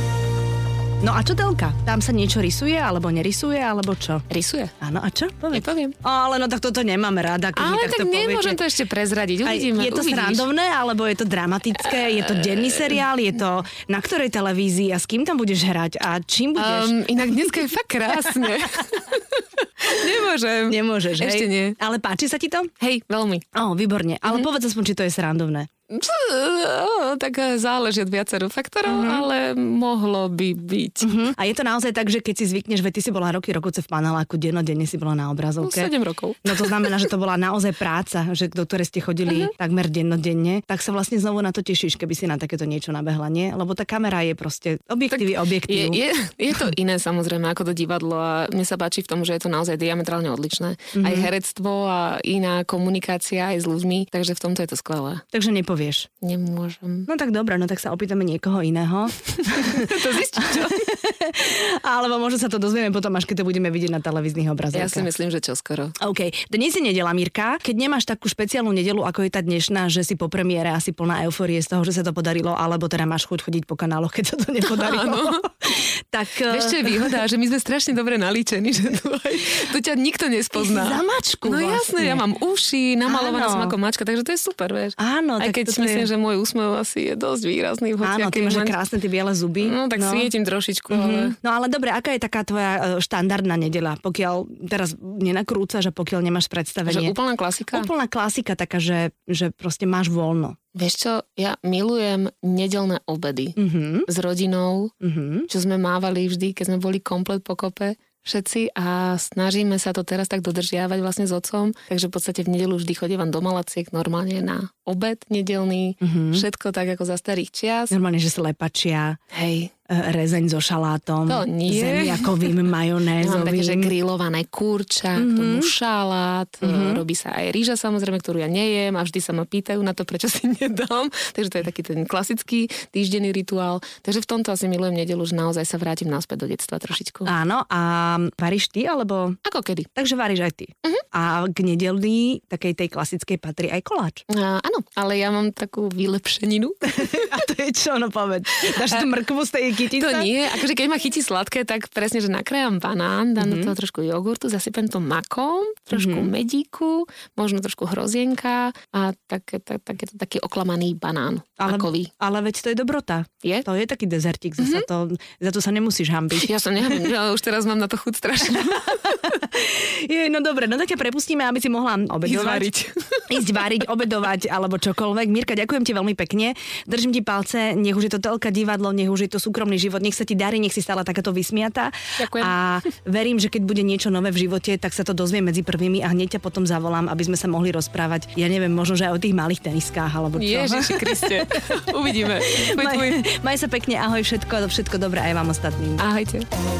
No a čo telka? Tam sa niečo rysuje, alebo nerysuje, alebo čo? Rysuje. Áno, a čo? Povedz. Nepoviem. Ó, ale no tak toto nemám rada, keď mi Ale takto tak nemôžem poviete. to ešte prezradiť, Aj, uvidíme. je to uvidíš. srandovné, alebo je to dramatické, je to denný seriál, je to na ktorej televízii a s kým tam budeš hrať a čím budeš? Um, Um, inak dneska je fakt krásne. Nemôžem. Nemôžeš, hej? Ešte nie. Mhm. Ale páči sa ti to? Hej, veľmi. Ó, výborne. Ale mm-hmm. povedz aspoň, či to je srandovné. Čo, ó, Tak eh, záleží od viacero faktorov, ale mohlo by byť. Hm? A je to naozaj tak, že keď si zvykneš, veď ty si bola roky rokoce v paneláku, dennodenne si bola na obrazovke. No, 7 rokov. No to znamená, že to bola naozaj práca, že do ktorej ste chodili Mhm. uh-huh. takmer dennodenne, tak sa vlastne znovu na to tešíš, keby si na takéto niečo nabehla, nie? Lebo tá kamera je proste objektívy Je, objektív. je, je to iné samozrejme ako to divadlo a mne sa páči v tom, že je to naozaj diametrálne odlišné. Mm-hmm. Aj herectvo a iná komunikácia aj s ľuďmi, takže v tomto je to skvelé. Takže nepovieš. Nemôžem. No tak dobre, no tak sa opýtame niekoho iného. to zistíš, čo? Alebo možno sa to dozvieme potom, až keď to budeme vidieť na televíznych Ja si obrazovkách. myslím, že čoskoro. OK, dnes je nedela, Mirka. Keď nemáš takú špeciálnu nedelu, ako je tá dnešná, že si po premiére asi plná euforie z toho, že sa to podarilo, alebo teda máš chuť chodiť po kanáloch, keď sa to nepodarilo. tak... eh, Vieš, čo je výhoda, že my sme strašne dobre nalíčení, že tu, aj, tu ťa nikto Ty si nespozná. za mačku No vlastne. jasné, ja mám uši, namalovaná Áno. som ako mačka, takže to je super, vieš. Áno, Aj tak keď toto je- myslím, že môj úsmev asi je dosť výrazný. v Áno, ty hociakej máš aj man- krásne tie biele zuby. No tak no. svietim trošičku, ale... No ale dobre, aká je taká tvoja e, štandardná nedela, pokiaľ teraz nenakrúcaš a pokiaľ nemáš Že predstavenie? úplná klasika? Úplná klasika taká, že, že proste máš voľno. Vieš čo, ja milujem nedelné obedy Mhm, s rodinou, mhm. čo sme mávali vždy, keď sme boli komplet pokope všetci a snažíme sa to teraz tak dodržiavať vlastne s otcom. Takže v podstate v nedelu vždy chodievam do Malaciek normálne na obed nedelný, Mhm. všetko tak ako za starých čias. Normálne, že slepačia, Hej, e, rezeň so šalátom, To nie. zemiakovým, ja mám také, že majonézovým. grillované kurča, mm-hmm. k tomu šalát, mm-hmm. robí sa aj rýža samozrejme, ktorú ja nejem a vždy sa ma pýtajú na to, prečo si nedám. Takže to je taký ten klasický týždenný rituál. Takže v tomto asi milujem nedelu, že naozaj sa vrátim naspäť do detstva trošičku. A- Áno, a varíš ty, alebo... ako kedy? Takže varíš aj ty. Mhm. A k nedeli, takej tej klasickej, patrí aj koláč. A, áno, ale ja mám takú vylepšeninu. A to je čo, no povedz. Dáš tú mrkvu z tej kytice? To nie, akože keď ma chytí sladké, tak presne, že nakrájam banán, dám mm-hmm. do toho trošku jogurtu, zasypem to makom, trošku mm-hmm. medíku, možno trošku hrozienka a tak, tak, tak, je to taký oklamaný banán, Ale... makový. ale veď to je dobrota. Je? Mhm. To je taký dezertík, zasa to, za to sa nemusíš hambiť. Ja som nehám, ja už teraz mám na to chuť strašne. Je, no dobre, no tak ťa prepustíme, aby si mohla obedovať. Ísť Ísť variť, obedovať alebo čokoľvek. Mirka, ďakujem ti veľmi pekne. Držím ti palce, nech už je to telka divadlo, nech už je to súkromná skromný život. Nech sa ti darí, nech si stále takáto vysmiatá. Ďakujem. A verím, že keď bude niečo nové v živote, tak sa to dozviem medzi prvými a hneď ťa potom zavolám, aby sme sa mohli rozprávať. Ja neviem, možno, že aj o tých malých teniskách alebo čo. Ježiši Kriste. Uvidíme. Tvoj, tvoj. Maj, maj sa pekne, ahoj všetko, všetko dobré aj vám ostatným. Ahojte.